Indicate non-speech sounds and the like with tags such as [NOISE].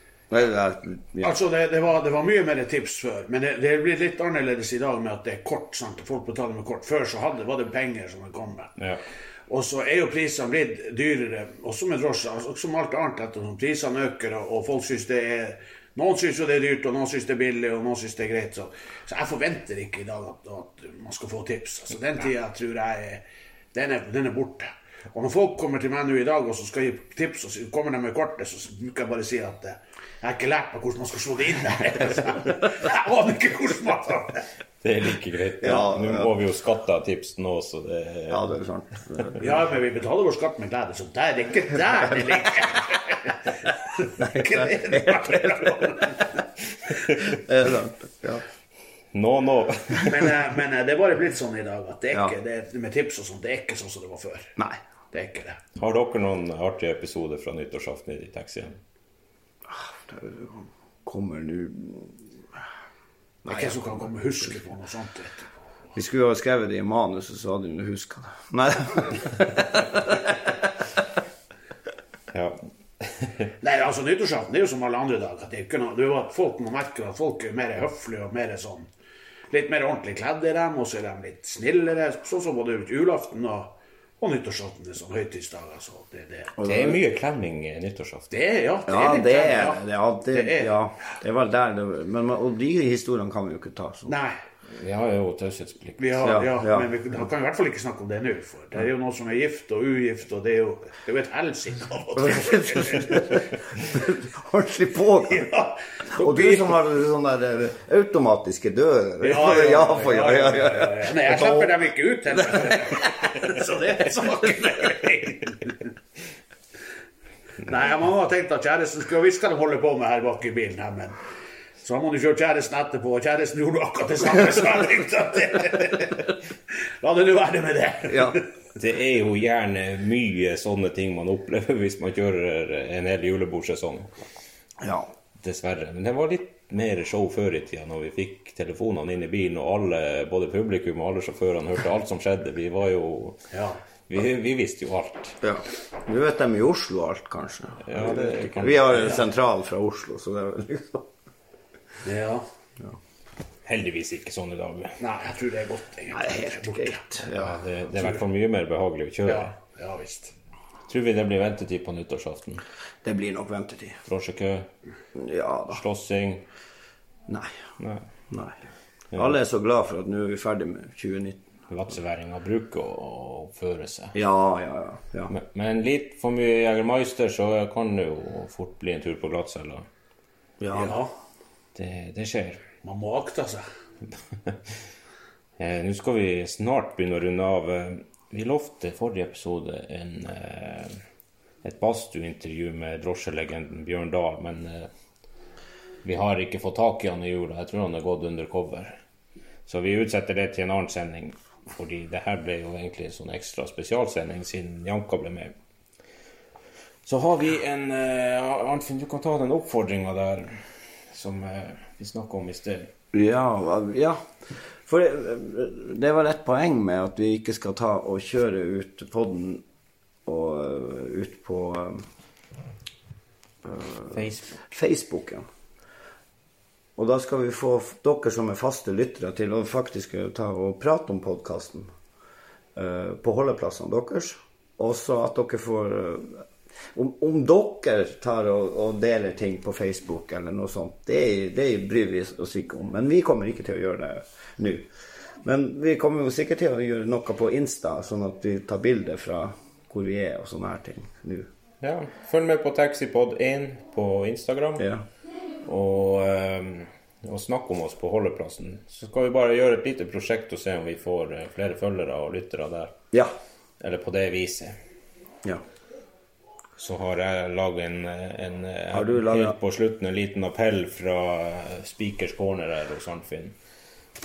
Nei, det er- ja. Altså, det, det, var, det var mye mer tips før, men det, det blir litt annerledes i dag med at det er kort. sant? Folk betaler med kort. Før så hadde, var det penger som kom med. Ja. Og så er jo prisene blitt dyrere, også med drosje, altså, og som alt annet. ettersom Prisene øker, og, og folk syns det er Noen syns jo det er dyrt, og noen syns det er billig, og noen syns det er greit. Så, så jeg forventer ikke i dag at, at man skal få tips. Altså, den tida tror jeg er- den er, den er borte. Og når folk kommer til meg nå i dag og så skal gi tips, og så kommer de med kortet, så bruker jeg bare si at eh, jeg har ikke lært meg hvordan man skal slå det inn. [LAUGHS] jeg aner ikke hvordan man tar det. Det er like greit. Ja, nå ja. må vi jo skatte av tips nå, så det eh, er ja, det er sant. Ja, men vi betaler vår skatt med glede, så der det er ikke der det ligger. Det er sant. Ja. No, no. men, eh, men eh, det er bare blitt sånn i dag at det er Ja. ikke, det, er- med tips og sånt, det er ikke sånn som det var før. Nei. Det er ikke det. Har dere noen artige episoder fra nyttårsaften i taxien? Det kommer nå Det er ikke som kan komme og huske på noe sånt. Vet du. Vi skulle jo ha skrevet det i manuset, så hadde hun huska det. Nei. Ja. Nei, altså Nyttårsaften det er jo som alle andre dager. at Det er ikke noe, det er jo at folk må merke at folk er mer høflige og mer sånn Litt mer ordentlig kledd er dem, og så er de litt snillere. Sånn som både julaften og, og nyttårsaften er sånn høytidsdager. Så det, det, Det er mye klemming eh, nyttårsaften. det er ja, det Ja, litt det kledd, er det. Ja, det, Det er- ja, det var der det var. Men, Og de historiene kan vi jo ikke ta sånn. Nei, Vi har jo taushetsplikt. vi har, Ja, ja, ja. men vi da kan vi i hvert fall ikke snakke om det nå. For det er jo noen som er gift og ugift, og det er jo, det er jo et helsike. av og til. [LAUGHS] Ordentlig på! Ja, [LAUGHS] Og du som har sånne der eh, automatiske dører. ja, for, ja, ja, ja, ja. Nei, jeg slipper dem ikke [LAUGHS] ut heller. Så det er saken. Nei, mamma har tenkt at kjæresten skulle visst hva de holder på med her bak i bilen her, men så har man jo kjørt kjæresten etterpå, og kjæresten gjorde akkurat det samme. Så jeg tenkte at La det nå være med det. Ja. Det er jo gjerne [LAUGHS] eh, mye sånne ting man opplever hvis man kjører en hel julebordsesong. ja. dessverre. Men det var litt mer show før i tida, når vi fikk telefonene inn i bilen, og alle, både publikum og alle sjåførene hørte alt som skjedde. Vi var jo Ja. Vi, vi visste jo alt. Ja. Nå vet de i Oslo alt, kanskje. Ja, det kan- Vi har en sentral fra Oslo, så det er vel liksom ja. Heldigvis ikke sånn i dag. Nei, jeg tror det er godt. egentlig. Nei, helt Borte. greit. Ja. Det, det er i hvert fall mye mer behagelig å kjøre. Ja, ja visst. Tror vi det blir ventetid på nyttårsaften. Det blir nok ventetid. Drosjekø, Ja da. slåssing Nei. Nei. Nei. Alle er så glad for at nå er vi ferdig med 2019. Latseværinger bruker å oppføre seg. Ja, ja, ja. ja. Men- Men litt for mye Jegermeister, så kan det jo fort bli en tur på glattcella. ja. Ja. Det, det skjer. Man må akte seg. Eh, Nå skal vi snart begynne å runde av. Eh, Vi lovte forrige episode en, eh, et badstueintervju med drosjelegenden Bjørn Dahl, men eh, vi har ikke fått tak i han i jula. Jeg tror han er gått undercover. Så vi utsetter det til en annen sending, fordi det her ble jo egentlig en sånn ekstra spesialsending siden Janka ble med. Så har vi en eh, Arnfinn, du kan ta den oppfordringa der som eh, vi snakka om i sted. Ja, hva- ja. For det, det var et poeng med at vi ikke skal ta og kjøre ut podden og øh, ut på øh, Facebook. Facebooken. Og da skal vi få f- dere som er faste lyttere til å faktisk eh, ta og prate om podkasten på holdeplassene deres. Og så at dere får eh, om, om dere tar og, og deler ting på Facebook eller noe sånt, det, det bryr vi oss ikke om. Men vi kommer ikke til å gjøre det nå. Men vi kommer jo sikkert til å gjøre noe på Insta, sånn at vi tar bilder fra hvor vi er og sånne her ting nå. Ja, følg med på Taxipod1 på Instagram, Ja. og, ehm, og snakk om oss på holdeplassen. Så skal vi bare gjøre et lite prosjekt og se om vi får eh, flere følgere og lyttere der. Ja. Eller på det viset. ja. Så har jeg laget en, en eh, Har du laget- helt på slutten en liten appell fra eh, Speakers Corner her hos Arnfinn.